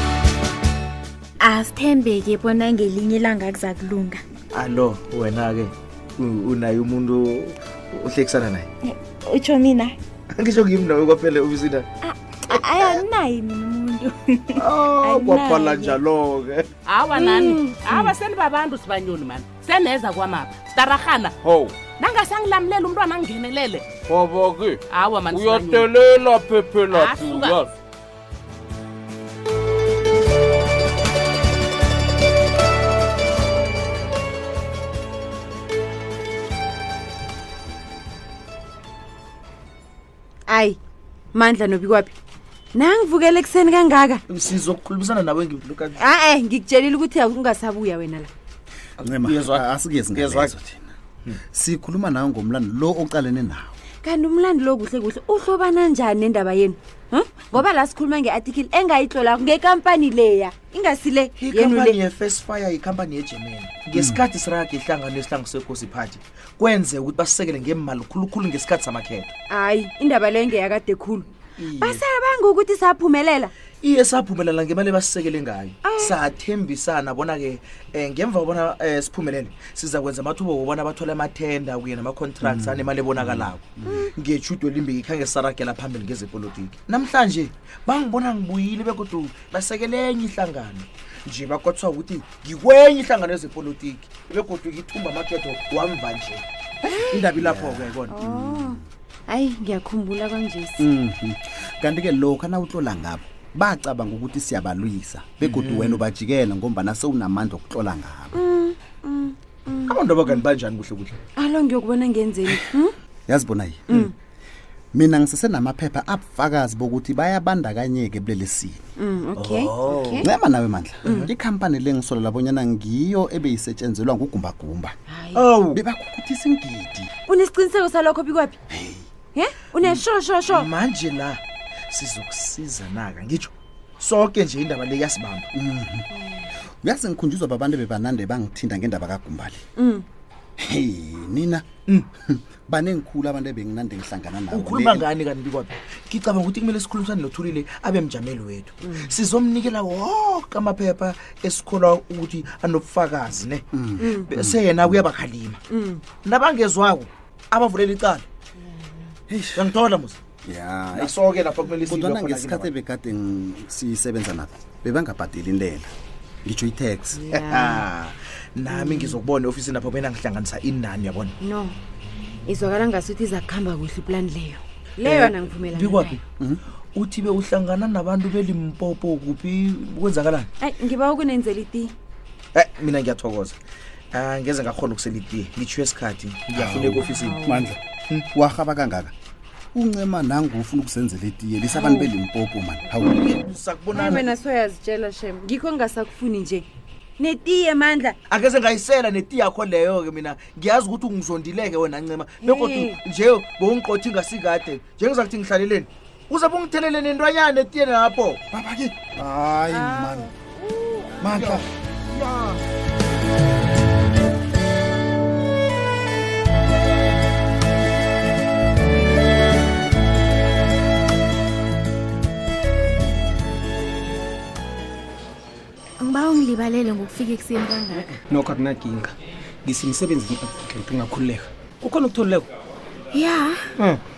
asithembeke bona ngelinye ilanga kuza kulunga alo wena-ke u- unaye umuntu ohlekisana naye utsho mina angisho ngimi nawe kwaphela ubisina ayi anginaye mina umuntu Oh, Ayinaye. kwaphala njalo-ke Mm. hawa nani hawa senibabantu sibanyoni mani seneza kwamapha sitarahana hawu nangasangilamulela umntwana angingenelele baba-ke hawa mani sibanyoni. uyatelela phephelaphi Asuka. uyazi ayi mandla nobikwaphi nangivukele ekuseni kangaka sizokukhulumisana nawe ngilukuyezwa a-e ngikutshelile ukuthi ungasabuya wena la ncema asikezi ngalezo thina sikhuluma nawe ngomlando lo ocalene nawo kanti umlandi lo kuhle kuhle uhlobana njani nendaba yenu Hm? ngoba la sikhuluma nge-athikili engayitlolako ngekampani leya ingasile yenu ikampani le ye-first fire yikampani yegermany ngesikhathi sirage ihlangano yesihlangu sekhosi party kwenzeka ukuthi basisekele ngemali khulukhulu ngesikhathi samakhetho hayi indaba leyo ngeyakade khulu Iye. basabanga ukuthi saphumelela iye saphumelela ngemali basisekele ngayo sathembisana bona-ke um ngemva kobona um siphumelele siza kwenza amathuba wobona bathole amathenda kuye nama-contracts anemali ebonakalako ngejudo elimbiki khange siragela phambili ngezepolitiki namhlanje bangibona ngibuyile bekodwa basekelenye ihlangano nje bakothwa ukuthi ngikwenye ihlangano yezepolitiki bekodwa ngithumba amakhetho wamva nje indaba ilapho-ke kona hayi ngiyakhumbula kwanjesi Mhm. kanti-ke lokhu anawutlola ngabo bacabanga ukuthi siyabalwisa begodwa wena ubajikela ngombana sewunamandla okutlola ngabo abantu abangani banjani kuhle kuhle alo ngiyokubona ngenzeni hm? yazibona yi mina ngisesenamaphepha abufakazi bokuthi bayabandakanyeka ebuleli sini Mm, okay okay ncema nawe mandla ikhampani le ngisola labonyana ngiyo ebeyisetshenzelwa ngugumbagumba ow bebakhukuthisa ingidi unesiqiniseko salokho bikwaphi ye uneshosho manje la sizokusiza naka ngitsho sonke nje indaba le yasibamba uyazi ngikhunjuzwa babantu bebanande bangithinta ngendaba kagumbali hey nina banengikhulu abantu ebenginande ngihlangana nabo ukhuluma Le- ngani kanti kwabi ngicabanga ukuthi kumele sikhulumisane nothulile abe mjameli wethu sizomnikela wonke amaphepha esikholwa ukuthi anobufakazi ne bese yena kuyabakhalima nabangezwako abavulela icala uyangithola musa ya eish. naso-ke lapha kumele kodwana silwe khona ngesikhathi ke ebekade ngi- sisebenza nabo bebangabhadeli intela ngitsho itax Ah, nami ngizokubona eofisini lapho kumele ngihlanganisa inani yabona no izwakala ngasuthi iza kuhamba kuhle iplani leyo leyo yona ngivumelanayo bikwaphi Mhm. uthi be uhlangana nabantu belimpopo kuphi kwenzakalani ayi ngiba ukunenzela iti Eh mina ngiyathokoza um ngeze ngakhona ukusela itiye ngitshiwe isikhathi ngiyafuneka ofisini mandla warhaba kangaka uncema nangufuna ukusenzela etiye lisabantu belimpopo mani hawu sakubonana soyazitshela shem ngikho ngingasakufuni nje netiye mandla akeze ngayisela netiye yakho leyo-ke mina ngiyazi ukuthi ungizondileke wena ncema bekodwa Hey. nje bowungiqothi ngasikade njengiza kuthi ngihlaleleni uzabe ungithelele nentwanyana netiye napho baba-ke hayi mani mandla ngiba ungilibalele ngokufika ekuseni kangaka nokho akunaginga ngisemsebenzini applicant ungakhululeka kukhona ukutholuleko ya um